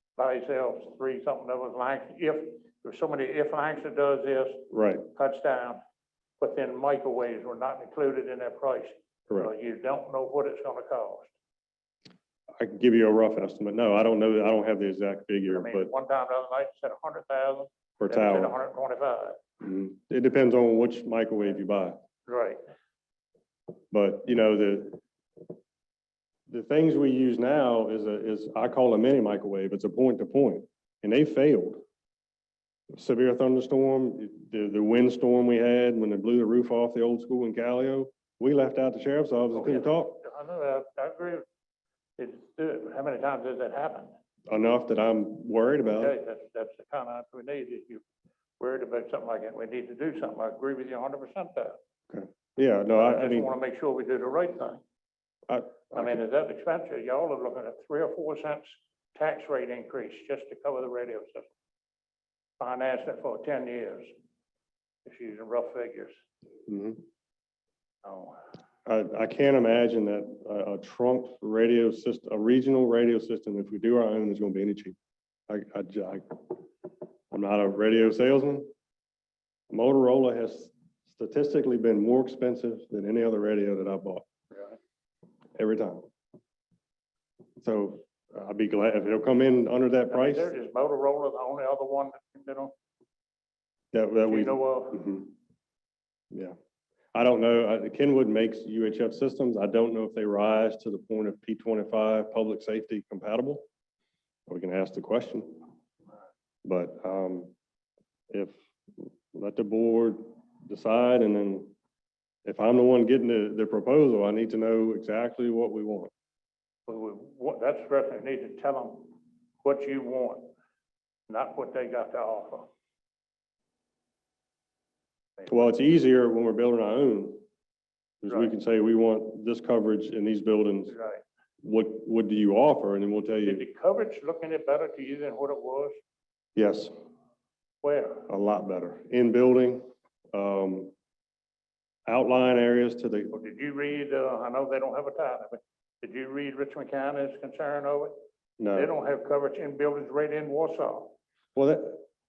by itself, three something that was Langston, if, there's so many, if Langston does this, right, cuts down, but then microwaves were not included in that price. So correct. you don't know what it's gonna cost. I can give you a rough estimate. No, I don't know, I don't have the exact I figure, mean, but one time the other night, it said a hundred thousand, per then it said a tower. hundred and twenty-five. Mhm. It depends on which microwave you buy. Right. But, you know, the, the things we use now is a, is, I call a mini microwave, it's a point to point, and they failed. Severe thunderstorm, the, the windstorm we had when it blew the roof off the old school in Callio, we left out the sheriff's office, Oh, couldn't yeah. talk I know, I, I agree. with- It's, good, but how many times has that happened? enough that I'm worried about it. Okay, that's, that's the kind of answer we need, if you're worried about something like that, we need to do something, I agree with you hundred percent there. Yeah, no, I, I I just mean, want to make sure we do the right thing. I- I mean, is that expensive? Y'all are looking at three or four cents tax rate increase just to cover the radio system. Finance it for ten years. Just using rough figures. mhm. Oh, I, I can't imagine that a, a trunk radio system, a regional radio system, if we do our own, is gonna be any cheaper. I, I, ju- I, I'm not a radio salesman. Motorola has statistically been more expensive than any other radio that I bought, really? every time. So I'd be glad if it'll come in under that I mean, price there is Motorola, the only other one that, that, that you know, we. you know of. Mhm. Yeah, I don't know, uh, Kenwood makes UHF systems, I don't know if they rise to the point of P twenty-five public safety compatible. We can ask the question. But, um, if, let the board decide, and then if I'm the one getting the, the proposal, I need to know exactly what we want. But we, what, that's the rest, you need to tell them what you want, not what they got to offer. Well, it's easier when we're building our own, because we Right. can say, we want this coverage in these buildings, Right. what, what do you offer, and then we'll tell Did you, the coverage look any better to you than what it was? yes. Where? a lot better. In building, um, outline areas to the, Well, did you read, uh, I know they don't have a title, but did you read Richmond County's concern over it? They no, don't have coverage in buildings right in Warsaw. well, that,